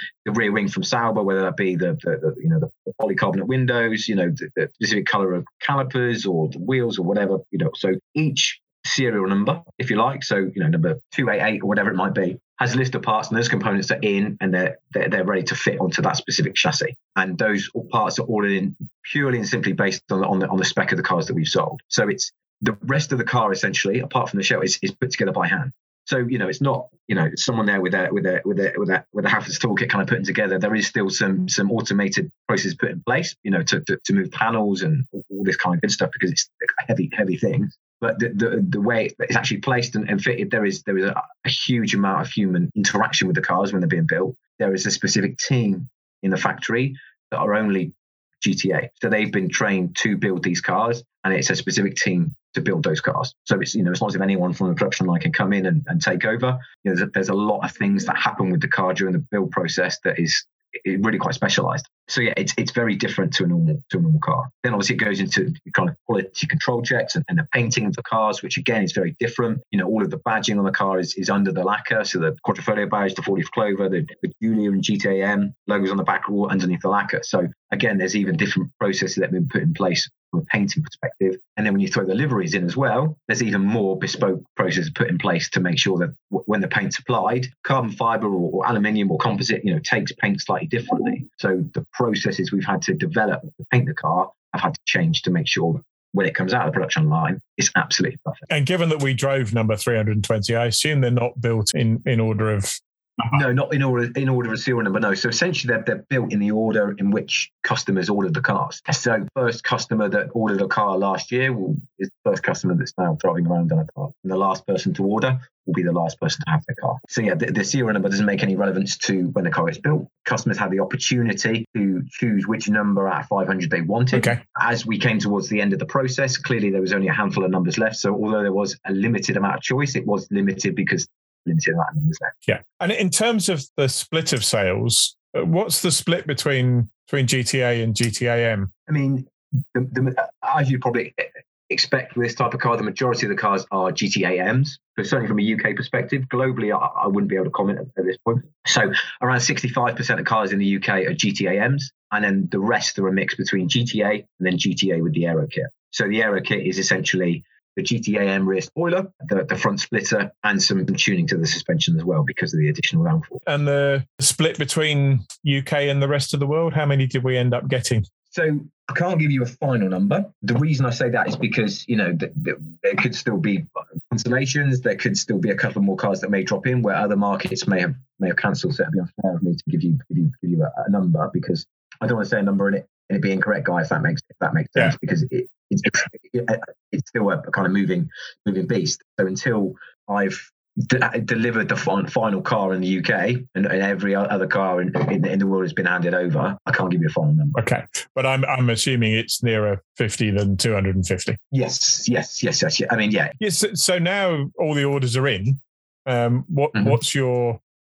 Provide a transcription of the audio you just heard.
the rear wing from Sauber, whether that be the, the, the you know the polycarbonate windows, you know the, the, specific color of calipers or the wheels or whatever, you know. So each serial number, if you like, so you know number two eight eight or whatever it might be, has a list of parts and those components are in and they're, they're they're ready to fit onto that specific chassis. And those parts are all in purely and simply based on the, on the on the spec of the cars that we've sold. So it's the rest of the car essentially, apart from the shell, is, is put together by hand. So you know, it's not you know someone there with a with a with a with a with a Halfords toolkit kind of putting together. There is still some some automated processes put in place, you know, to, to, to move panels and all this kind of good stuff because it's heavy heavy thing. But the, the, the way it's actually placed and, and fitted, there is there is a, a huge amount of human interaction with the cars when they're being built. There is a specific team in the factory that are only GTA. So they've been trained to build these cars, and it's a specific team to build those cars. So it's you know it's not as if anyone from the production line can come in and, and take over. You know, there's a, there's a lot of things that happen with the car during the build process that is really quite specialized. So yeah, it's it's very different to a normal to a normal car. Then obviously it goes into kind of quality control checks and, and, the painting of the cars, which again is very different. You know, all of the badging on the car is, is under the lacquer. So the Quadrifoglio badge, the four-leaf Clover, the, the Giulia and GTAM logos on the back are all underneath the lacquer. So again, there's even different processes that have been put in place from a painting perspective. And then when you throw the liveries in as well, there's even more bespoke processes put in place to make sure that w- when the paint's applied, carbon fiber or, or aluminium or composite, you know, takes paint slightly differently. So the processes we've had to develop to paint the car have had to change to make sure when it comes out of the production line, it's absolutely perfect. And given that we drove number 320, I assume they're not built in, in order of no, not in order in order of serial number. No. So essentially, they're, they're built in the order in which customers ordered the cars. So first customer that ordered a car last year will, is the first customer that's now driving around in a car. And the last person to order will be the last person to have the car. So yeah, the, the serial number doesn't make any relevance to when the car is built. Customers had the opportunity to choose which number out of 500 they wanted. Okay. As we came towards the end of the process, clearly there was only a handful of numbers left. So although there was a limited amount of choice, it was limited because limited amount of numbers left. Yeah. And in terms of the split of sales, uh, what's the split between between GTA and GTAM? I mean, the, the, as you probably expect with this type of car, the majority of the cars are GTAMs. But certainly from a UK perspective, globally, I, I wouldn't be able to comment at, at, this point. So around 65% of cars in the UK are GTAMs, and then the rest are a mix between GTA and then GTA with the Aero kit. So the Aero kit is essentially the GTAM rear spoiler, the, the front splitter, and some tuning to the suspension as well because of the additional downforce. And the split between UK and the rest of the world, how many did we end up getting? So I can't give you a final number. The reason I say that is because you know th- th- there could still be cancellations. There could still be a couple more cars that may drop in where other markets may have may have cancelled. So it'd be unfair of me to give you give you give you a, a number because I don't want to say a number and it and it be incorrect, guy. If that makes if that makes sense, yeah. because it, it's it, it's still a, a kind of moving moving beast. So until I've delivered the final car in the UK, and, and every other car in, in, in, the world has been handed over. I can't give you a final number. Okay, but I'm I'm assuming it's nearer fifty than two hundred and fifty. Yes, yes, yes, yes. I mean, yeah. Yes. So now all the orders are in. Um, what mm-hmm. what's your